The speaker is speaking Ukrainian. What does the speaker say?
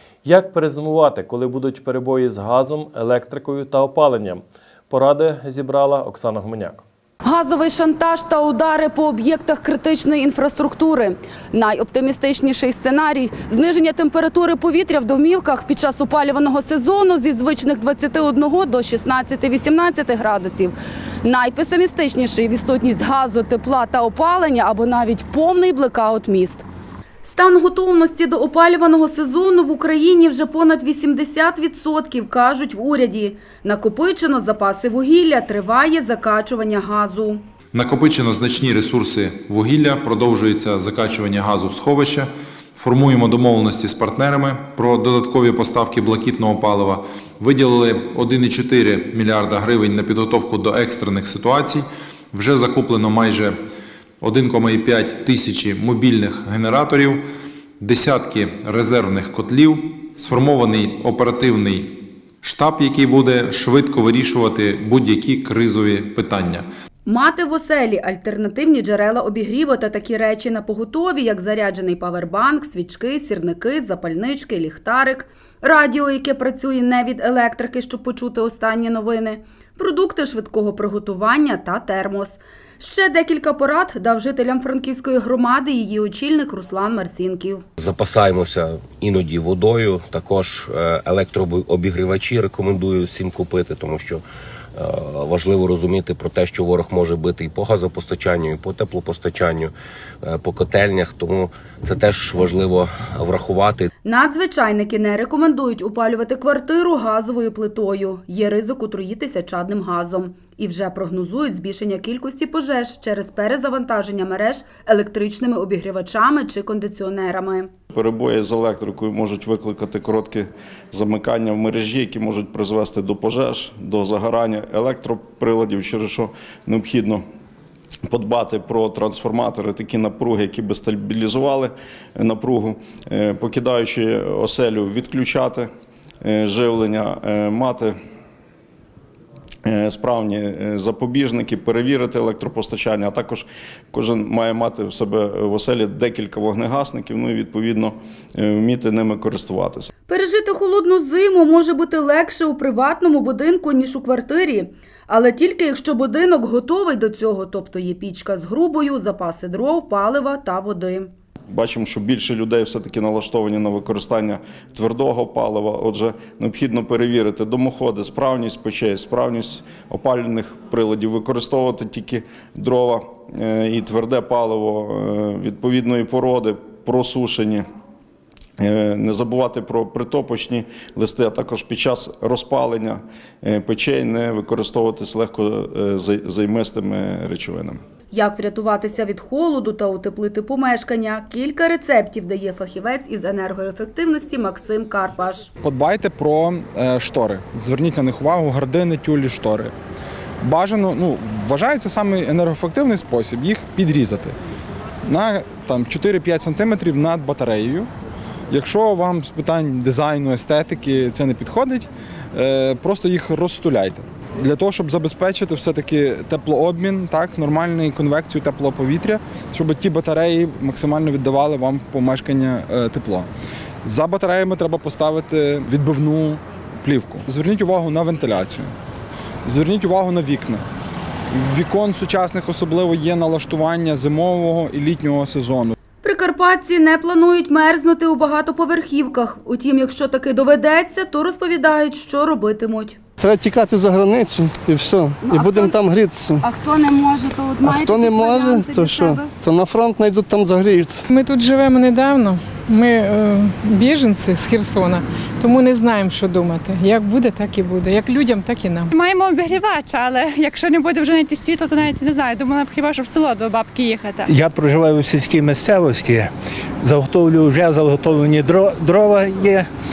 Як перезимувати, коли будуть перебої з газом, електрикою та опаленням? Поради зібрала Оксана Гуменяк. Газовий шантаж та удари по об'єктах критичної інфраструктури. Найоптимістичніший сценарій – зниження температури повітря в домівках під час опалюваного сезону зі звичних 21 до 16-18 градусів. Найпесимістичніший – відсутність газу, тепла та опалення або навіть повний блекаут міст. Стан готовності до опалюваного сезону в Україні вже понад 80%, кажуть в уряді. Накопичено запаси вугілля, триває закачування газу. Накопичено значні ресурси вугілля, продовжується закачування газу в сховища. Формуємо домовленості з партнерами про додаткові поставки блакитного палива. Виділили 1,4 мільярда гривень на підготовку до екстрених ситуацій. Вже закуплено майже 1,5 тисячі мобільних генераторів, десятки резервних котлів, сформований оперативний штаб, який буде швидко вирішувати будь-які кризові питання. Мати в оселі альтернативні джерела обігріву та такі речі на поготові, як заряджений павербанк, свічки, сірники, запальнички, ліхтарик, радіо, яке працює не від електрики, щоб почути останні новини, продукти швидкого приготування та термос. Ще декілька порад дав жителям франківської громади її очільник Руслан Марсінків. Запасаємося іноді водою. Також е, електрообігрівачі рекомендую всім купити, тому що важливо розуміти про те, що ворог може бити і по газопостачанню, і по теплопостачанню, е, по котельнях. Тому це теж важливо врахувати. Надзвичайники не рекомендують опалювати квартиру газовою плитою. Є ризик отруїтися чадним газом. І вже прогнозують збільшення кількості пожеж через перезавантаження мереж електричними обігрівачами чи кондиціонерами. Перебої з електрикою можуть викликати короткі замикання в мережі, які можуть призвести до пожеж, до загорання електроприладів, через що необхідно подбати про трансформатори, такі напруги, які би стабілізували напругу, Е, покидаючи оселю, відключати е, живлення, е, мати е, справні е, запобіжники, перевірити електропостачання, а також кожен має мати в себе в оселі декілька вогнегасників, ну і відповідно е, вміти ними користуватися. Пережити холодну зиму може бути легше у приватному будинку, ніж у квартирі. Але тільки якщо будинок готовий до цього, тобто є пічка з грубою, запаси дров, палива та води. Бачимо, що більше людей все-таки налаштовані на використання твердого палива. Отже, необхідно перевірити домоходи, справність печей, справність опалювальних приладів, використовувати тільки дрова е, і тверде паливо е, відповідної породи, просушені. Е, Не забувати про притопочні листи, а також під час розпалення е, печей не використовуватись легко е, займистими речовинами. Як врятуватися від холоду та утеплити помешкання? Кілька рецептів дає фахівець із енергоефективності Максим Карпаш. Подбайте про штори. Зверніть на них увагу, гардини, тюлі, штори. Бажано, ну, вважається саме енергоефективний спосіб їх підрізати на там, 4-5 см над батареєю. Якщо вам з питань дизайну, естетики це не підходить, е, просто їх розстуляйте. Для того, щоб забезпечити все-таки теплообмін, так, нормальну конвекцію теплого повітря, щоб ті батареї максимально віддавали вам помешкання е, тепло. За батареями треба поставити відбивну плівку. Зверніть увагу на вентиляцію. Зверніть увагу на вікна. Вікон сучасних особливо є налаштування зимового і літнього сезону. Прикарпатці не планують мерзнути у багатоповерхівках. Утім, якщо таки доведеться, то розповідають, що робитимуть. Треба тікати за границю і все. Ну, І будемо хто- там грітися. А хто не може, то от А хто не може, то що? То на фронт знайдуть там загріють. Ми тут живемо недавно. Ми е, біженці з Херсона, тому не знаємо, що думати. Як буде, так і буде. Як людям, так і нам. Маємо обігрівач, але якщо не буде вже знайти світло, то навіть не знаю. Думала б хіба що в село до бабки їхати. Я проживаю в сільській місцевості, заготовлю вже заготовлені дро- дрова є.